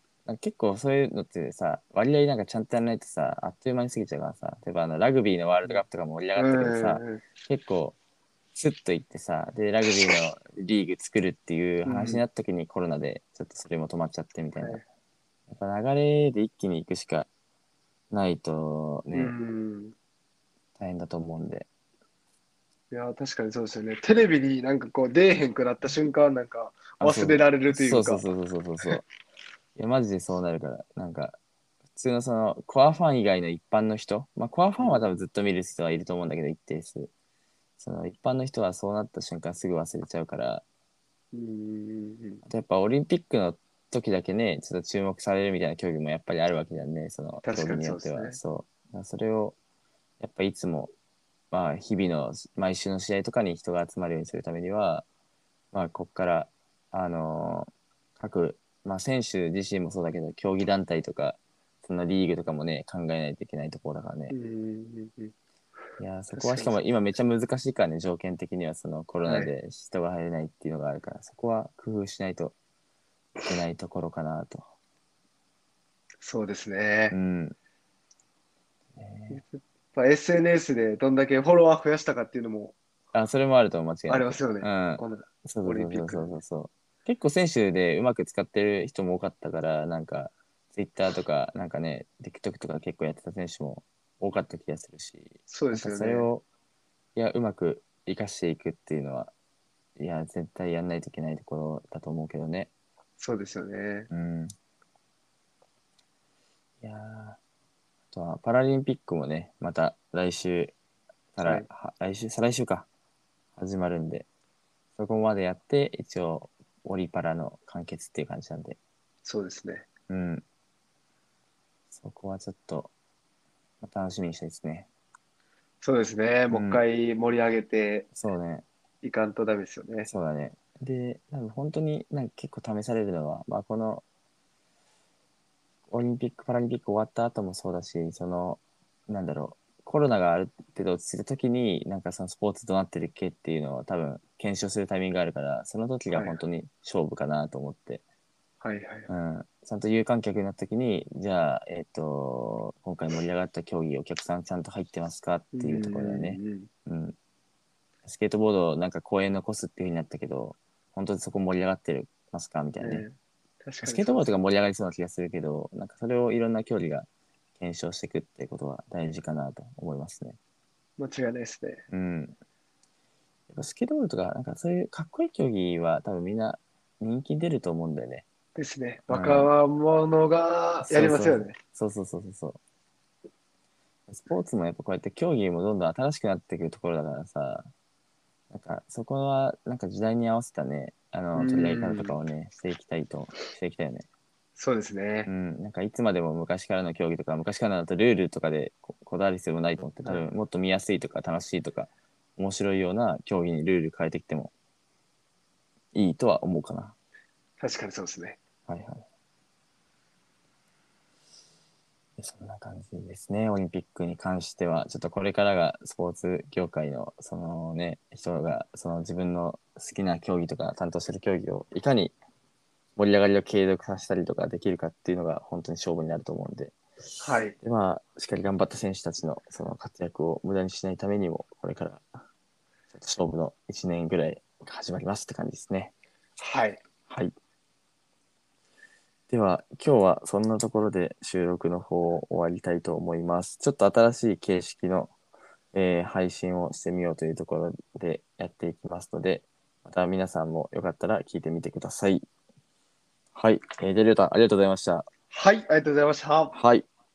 なんか結構そういうのってさ、割合なんかちゃんとやらないとさ、あっという間に過ぎちゃうからさ、例えばあのラグビーのワールドカップとかも盛り上がったけどさ、うん結構スッと行ってさでラグビーのリーグ作るっていう話になった時にコロナでちょっとそれも止まっちゃってみたいな、はいやっぱ流れで一気に行くしかないとね、うん大変だと思うんでいや、確かにそうですよね。テレビになんかこう、出えへんくなった瞬間、なんか忘れらられるといそううそかう。そうそうそうそういやマジでそうなるからなんか普通のそのコアファン以外の一般の人まあコアファンは多分ずっと見る人はいると思うんだけど一定数その一般の人はそうなった瞬間すぐ忘れちゃうからうんあとやっぱオリンピックの時だけね、ちょっと注目されるみたいな競技もやっぱりあるわけだね、その競確か技ににそようっでてすねは。そう。だからそれを、やっぱいつも、まあ日々の毎週の試合とかに人が集まるようにするためには、まあここから、あのー各、まあ選手自身もそうだけど、競技団体とか、そのリーグとかもね、考えないといけないところだからねうんう。んうんいやー、そこはし確かかにも今めっちゃ難しいからね、条件的にはそのコロナで人が入れないっていうのがあるから、そこは工夫しないといけないところかなと。そうですねう。ん。まあ SNS でどんだけフォロワー増やしたかっていうのもあ、それもあると思う間違いあない。りますよね。うん。このそうオリンピそッうクそうそうそう。結構選手でうまく使ってる人も多かったから、なんか、Twitter とか、なんかね、TikTok とか結構やってた選手も多かった気がするし、そうなでんすかよそねれ。を、いや、うまく生かしていくっていうのは、いや、絶対やんないといけないところだと思うけどね。そうですよね。うんいやーあとはパラリンピックもね、また来週から、はいは来週、再来週か、始まるんで、そこまでやって、一応、オリパラの完結っていう感じなんで、そうですね。うん。そこはちょっと、まあ楽しみにしたいですね。そうですね。もう一回盛り上げてそうね、いかんとダメですよね。そうだね。で、多分本当になんか結構試されるのは、まあ、このオリンピック・パラリンピック終わった後もそうだし、その、なんだろう、コロナがある程度落ち着いた時に、なんかそのスポーツどうなってるっけっていうのを多分検証するタイミングがあるから、その時が本当に勝負かなと思って、はいはい。うん、ちゃんと有観客になった時に、じゃあ、えっ、と、今回盛り上がった競技、お客さんちゃんと入ってますかっていうところだよね。うんうんうん、スケートボードをなんか公園残すっていう風になったけど本当にそこ盛り上がってますかみたいなね、うん。確かに。スケートボードが盛り上がりそうな気がするけどなんかそれをいろんな競技が検証していくってことは大事かなと思いますね。間違いないですね。うん、やっぱスケートボードとかなんかそういうかっこいい競技は多分みんな人気出ると思うんだよね。ですね。うん若者がやりますよね。そうそうそうそうそう。スポーツもやっぱこうやって競技もどんどん新しくなってくるところだからさ、なんかそこはなんか時代に合わせたね、あうのん取り上げ方とかをね、していきたいと、していきたいよね。そうですねう。ん、なんかいつまでも昔からの競技とか、昔からだとルールとかでここだわりするもないと思って、多分もっと見やすいとか楽しいとか、面白いような競技にルール変えてきてもいいとは思うかな。確かにそうですね。はいはい。そんな感じですね。オリンピックに関しては、ちょっとこれからがスポーツ業界の、そのね、人が、その自分の好きな競技とか担当してる競技を、いかに盛り上がりを継続させたりとかできるかっていうのが本当に勝負になると思うんで、はい。でまあ、しっかり頑張った選手たちのその活躍を無駄にしないためにも、これから、ちょっと勝負の1年ぐらいが始まりますって感じですね。はい。はい。では、今日はそんなところで収録の方を終わりたいと思います。ちょっと新しい形式の、えー配信をしてみようというところでやっていきますので、また皆さんもよかったら聞いてみてください。はい。えー、で、りょうたん、ありがとうございました。はい。ありがとうございました。はい。